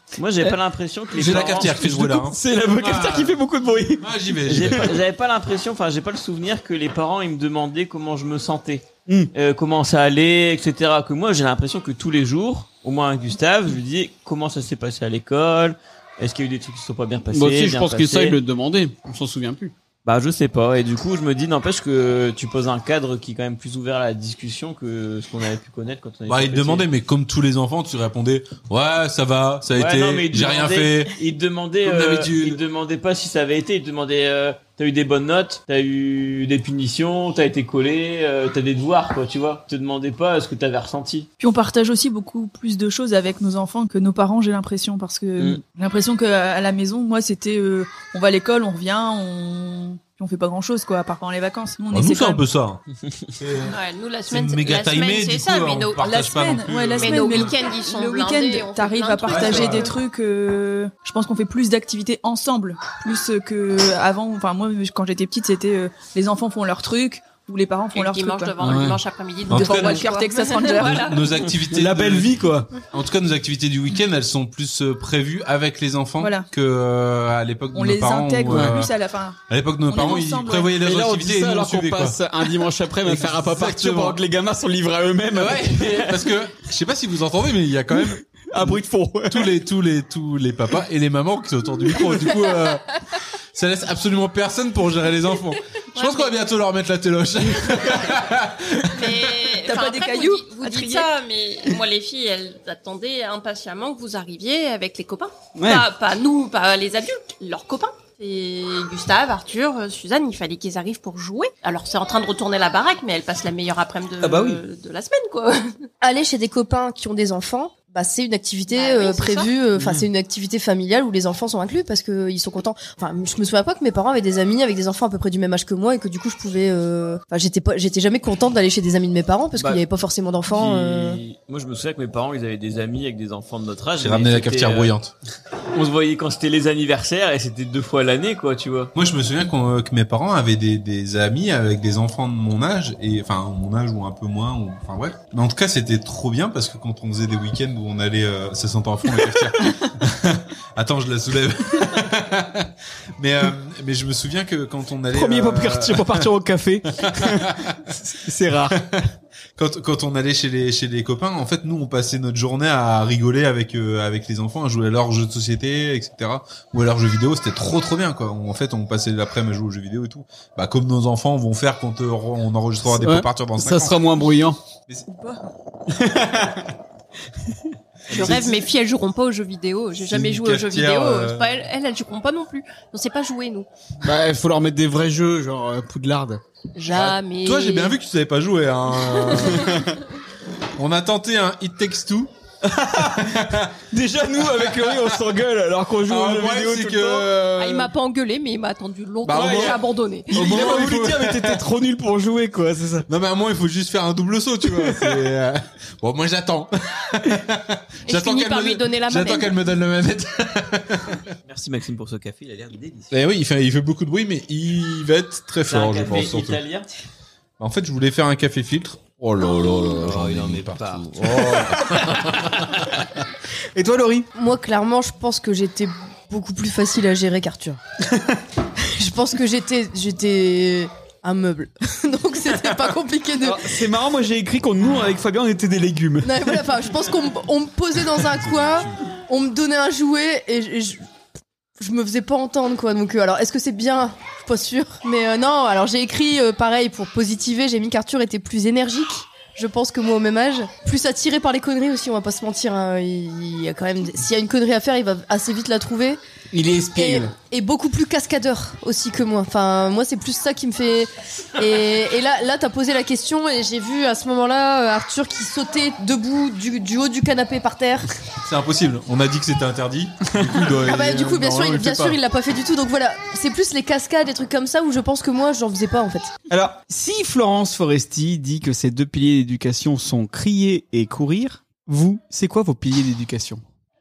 moi, j'avais Euh, pas l'impression que les j'ai la parents- cafetière qui fait ce bruit-là, hein. C'est la cafetière qui fait beaucoup de bruit. Ah, j'y vais, j'y J'ai vais. pas- J'avais pas l'impression, enfin, j'ai pas le souvenir que les parents ils me demandaient comment je me sentais, Hmm. euh, comment ça allait, etc. Que moi, j'ai l'impression que tous les jours, au moins avec Gustave, je lui dis comment ça s'est passé à l'école, est-ce qu'il y a eu des trucs qui se sont pas bien Bah, passés. Moi aussi, je bien pense que ça, passés. ils le demandaient. On s'en souvient plus. Bah je sais pas et du coup je me dis n'empêche que tu poses un cadre qui est quand même plus ouvert à la discussion que ce qu'on avait pu connaître quand on était Bah, ils te petit. demandaient, mais comme tous les enfants, tu répondais, ouais, ça va, ça a Ouais, été, non, mais ils te j'ai rien demandaient- fait. Ah, Ils te demandaient Comme euh, d'habitude. ils te demandaient pas si ça avait été, ils te demandaient euh, t'as eu des bonnes notes, t'as eu des punitions, t'as été collé, euh, t'as des devoirs quoi, tu vois. Ils te demandaient pas ce que t'avais ressenti. Puis on partage aussi beaucoup plus de choses avec nos enfants que nos parents, j'ai l'impression, parce que Mm. j'ai l'impression que à la maison, moi, c'était euh, on va à l'école, on revient, on puis on fait pas grand chose quoi, à part pendant les vacances. Nous, on Bah, essaie nous, c'est quand un même- peu ça. Ouais, nous, la C'est semaine, méga la semaine, timé, c'est du ça, coup, mais on nos, partage La semaine, ouais, la mais semaine, nos mais le- week-ends, ils sont le blindés, week-end, on fait t'arrives plein à de trucs. euh. partager euh, Ouais, c'est des vrai. trucs. euh, je pense qu'on fait plus d'activités ensemble, plus euh, que avant. Enfin, moi, quand j'étais petite, c'était euh, les enfants font leurs trucs ou les parents font Et le leurs trucs. dimanche quoi. devant- le Ouais. dimanche après-midi, En devant tout cas, Walker, nos- Texas Nos- Ranger. Voilà. nos activités La de- belle vie, quoi. En tout cas, nos activités du week-end, elles sont plus euh, prévues avec les enfants Voilà. que euh, à l'époque de On nos les parents. intègre où, euh, plus à la fin. à l'époque de nos On est parents, ils ensemble, ouais. prévoyaient Et leurs là, on dit activités et ça nous, on alors qu'on suivait, quoi. passe un dimanche après, mais faire un papa Arthur Exactement. pendant que les gamins sont livrés à eux-mêmes. Ouais, parce que je sais pas si vous entendez, mais il y a quand même un bruit de fond. tous les tous les tous les papas et les mamans qui sont autour du micro. Du coup, euh, Ça laisse absolument personne pour gérer les enfants. Je pense qu'on va bientôt leur mettre la téloche. T'as pas des cailloux Vous, dites- vous à dites trier ça, mais moi les filles, elles attendaient impatiemment que vous arriviez avec les copains. Ouais. Pas, pas nous, pas les adultes, leurs copains. Et Gustave, Arthur, euh, Suzanne, il fallait qu'ils arrivent pour jouer. Alors c'est en train de retourner la baraque, mais elles passent la meilleure après-midi de, Ah bah oui. de la semaine, quoi. Aller chez des copains qui ont des enfants, bah c'est une activité euh, prévue, euh, Mm. enfin Mhm. c'est une activité familiale où les enfants sont inclus parce que ils sont contents. Enfin, je me souviens pas que mes parents avaient des amis avec des enfants à peu près du même âge que moi et que du coup je pouvais, euh, enfin j'étais pas, j'étais jamais contente d'aller chez des amis de mes parents parce Bah, qu'il y avait pas forcément d'enfants. euh. Moi, je me souviens que mes parents, ils avaient des amis avec des enfants de notre âge. J'ai mais ramené la c'était, cafetière euh, bruyante. On se voyait quand c'était les anniversaires et c'était deux fois l'année, quoi, tu vois. Moi, je me souviens qu'on- euh, que mes parents avaient des, des amis avec des enfants de mon âge, et enfin mon âge ou un peu moins, ou enfin bref. Mais en tout cas, c'était trop bien parce que quand on faisait des week-ends où on allait, euh, ça s'entend à fond la cafetière. Attends, je la soulève. mais euh, mais je me souviens que quand on allait Premier euh, pop quartier pour partir au café. C'est rare. quand, quand on allait chez les chez les copains, en fait, nous on passait notre journée à rigoler avec euh, avec les enfants, à jouer à leurs jeux de société, etc. Ou à leurs jeux vidéo. C'était trop trop bien quoi. On- en fait, on passait l'après-midi à jouer aux jeux vidéo et tout. Bah comme nos enfants vont faire quand euh, on enregistrera des Ouais. pop partir dans cinq Ça ans. sera moins bruyant. Ah, Je rêve, mes filles, elles joueront pas aux jeux vidéo. J'ai C'est jamais une joué aux jeux cafetière, vidéo. euh, C'est pas elles, elles, elles joueront pas non plus. On sait pas jouer, nous. Bah, il faut leur mettre des vrais jeux, genre euh, Poudlard. Jamais. Ah, Toi, j'ai bien vu que tu savais pas jouer. Hein. on a tenté un It Takes Two. Déjà nous avec Laurie on s'engueule alors qu'on joue Ah, aux le jeux problème, vidéo c'est tout que, euh, le Ah, temps. il m'a pas engueulé, mais il m'a attendu longtemps. Bah, au et j'ai moins- abandonné. Il a pas voulu dire ah, mais t'étais trop nul pour jouer quoi, c'est ça. Non mais à moi il faut juste faire un double saut, tu vois. c'est, euh, Bon, moi j'attends. Et je finis qu'elle par me- lui donner la main. J'attends qu'elle me donne la manette. Merci Maxime pour ce café, il a l'air délicieux. Eh oui, il fait, il fait beaucoup de bruit, mais il va être très C'est un fort, je café pense. Surtout. Bah, italien. En fait, je voulais faire un café filtre. Oh là là là, là, j'en ai mis partout. Oh. Et toi, Laurie Moi, clairement, je pense que j'étais beaucoup plus facile à gérer qu'Arthur. je pense que j'étais, j'étais un meuble. Donc c'était pas compliqué de. Alors, C'est marrant, moi j'ai écrit qu'on nous avec Fabien on était des légumes. Non, mais voilà, enfin, je pense qu'on m- on me posait dans un coin, on me donnait un jouet et je, et je- je me faisais pas entendre quoi. Donc euh, alors, est-ce que c'est bien Je suis pas sûre. Mais euh, non, alors j'ai écrit euh, pareil pour positiver. J'ai mis qu'Arthur était plus énergique. Je pense que moi au même âge, plus attiré par les conneries aussi. On va pas se mentir. hein. Il y a quand même, s'il y a une connerie à faire, il va assez vite la trouver. Il est Et, espiègle. et beaucoup plus cascadeur aussi que moi. Enfin, moi, c'est plus ça qui me fait. Et, et là, là, t'as posé la question et j'ai vu à ce moment-là euh, Arthur qui sautait debout du, du haut du canapé par terre. C'est impossible. On a dit que c'était interdit. Du coup, il doit- Ah bah, du coup, bien normalement, sûr, il il, le bien fait sûr, pas. il l'a pas fait du tout. Donc voilà, c'est plus les cascades, des trucs comme ça où je pense que moi, j'en faisais pas en fait. Alors, si Florence Foresti dit que ses deux piliers d'éducation sont crier et courir, vous, c'est quoi vos piliers d'éducation